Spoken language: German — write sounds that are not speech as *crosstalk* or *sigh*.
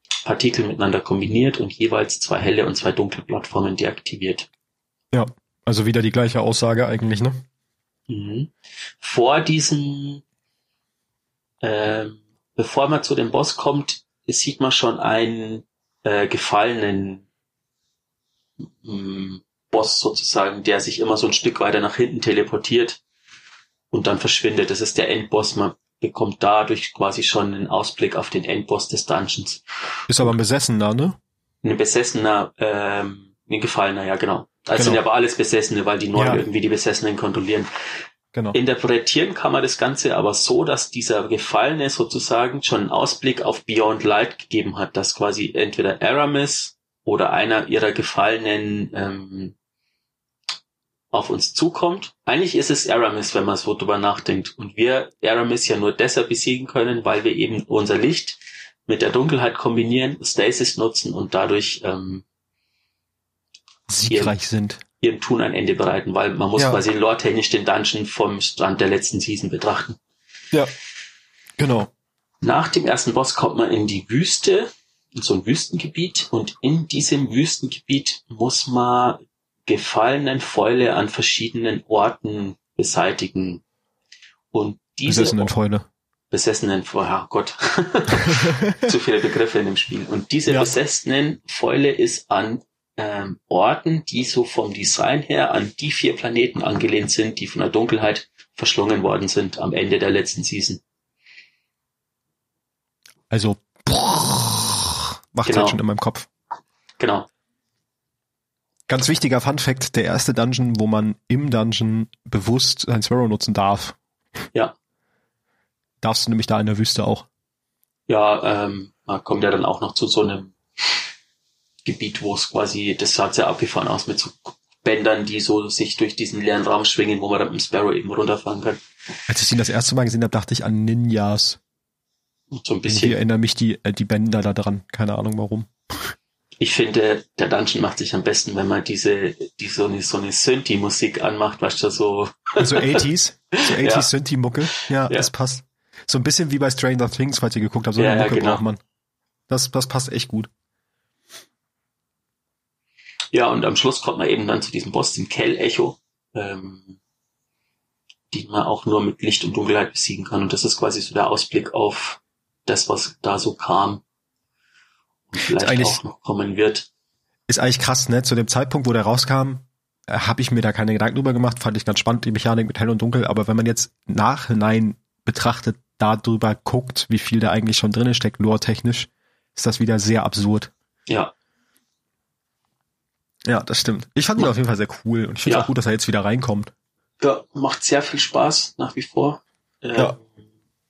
Partikel miteinander kombiniert und jeweils zwei helle und zwei dunkle Plattformen deaktiviert. Ja, also wieder die gleiche Aussage eigentlich, ne? Mhm. Vor diesem, ähm, bevor man zu dem Boss kommt, sieht man schon einen äh, gefallenen mm, Boss sozusagen, der sich immer so ein Stück weiter nach hinten teleportiert und dann verschwindet. Das ist der Endboss. Man bekommt dadurch quasi schon einen Ausblick auf den Endboss des Dungeons. Ist aber ein Besessener, ne? Ein Besessener, ähm, ein Gefallener, ja genau. Das Genau. sind aber alles Besessene, weil die Neuen Ja. irgendwie die Besessenen kontrollieren. Genau. Interpretieren kann man das Ganze aber so, dass dieser Gefallene sozusagen schon einen Ausblick auf Beyond Light gegeben hat, dass quasi entweder Aramis oder einer ihrer Gefallenen ähm, auf uns zukommt. Eigentlich ist es Aramis, wenn man so drüber nachdenkt. Und wir Aramis ja nur deshalb besiegen können, weil wir eben unser Licht mit der Dunkelheit kombinieren, Stasis nutzen und dadurch ähm, Siegreich sind. ihrem Tun ein Ende bereiten, weil man muss Ja. quasi lore-technisch den Dungeon vom Stand der letzten Season betrachten. Ja. Genau. Nach dem ersten Boss kommt man in die Wüste, in so ein Wüstengebiet und in diesem Wüstengebiet muss man gefallenen Fäule an verschiedenen Orten beseitigen. Und diese Besessenen Fäule. besessenen, oh Gott, *laughs* *laughs* zu viele Begriffe in dem Spiel. Und diese Ja. besessenen Fäule ist an ähm, Orten, die so vom Design her an die vier Planeten angelehnt sind, die von der Dunkelheit verschlungen worden sind am Ende der letzten Season. Also, macht Genau. halt schon in meinem Kopf. Genau. Ganz wichtiger Fun Fact, der erste Dungeon, wo man im Dungeon bewusst ein Sparrow nutzen darf. Ja. Darfst du nämlich da in der Wüste auch. Ja, ähm, man kommt ja dann auch noch zu so einem Gebiet, wo es quasi, das sah sehr abgefahren aus mit so Bändern, die so sich durch diesen leeren Raum schwingen, wo man dann mit dem Sparrow eben runterfahren kann. Als ich ihn das erste Mal gesehen habe, dachte ich an Ninjas. So ein bisschen erinnern mich die, äh, die Bänder da dran. Keine Ahnung warum. Ich finde, der Dungeon macht sich am besten, wenn man diese, die so eine, so eine Synthi-Musik anmacht, weißt du, so, So 80s, so 80s *laughs* Ja. Synthi-Mucke. Ja, Ja. das passt. So ein bisschen wie bei Stranger Things, falls ihr geguckt habt. So eine ja, Mucke genau. braucht man. Das, das passt echt gut. Ja, und am Schluss kommt man eben dann zu diesem Boss, dem Kell-Echo, ähm, den man auch nur mit Licht und Dunkelheit besiegen kann. Und das ist quasi so der Ausblick auf das, was da so kam. Und vielleicht eigentlich- auch noch kommen wird. Ist eigentlich krass, ne? Zu dem Zeitpunkt, wo der rauskam, äh, habe ich mir da keine Gedanken drüber gemacht. Fand ich ganz spannend, die Mechanik mit hell und dunkel. Aber wenn man jetzt nachhinein betrachtet, darüber guckt, wie viel da eigentlich schon drinne steckt, lore-technisch, ist das wieder sehr absurd. Ja, Ja, das stimmt. Ich fand ihn auf jeden Fall sehr cool und ich finde Ja. auch gut, dass er jetzt wieder reinkommt. ja, macht sehr viel Spaß nach wie vor. Ähm, Ja.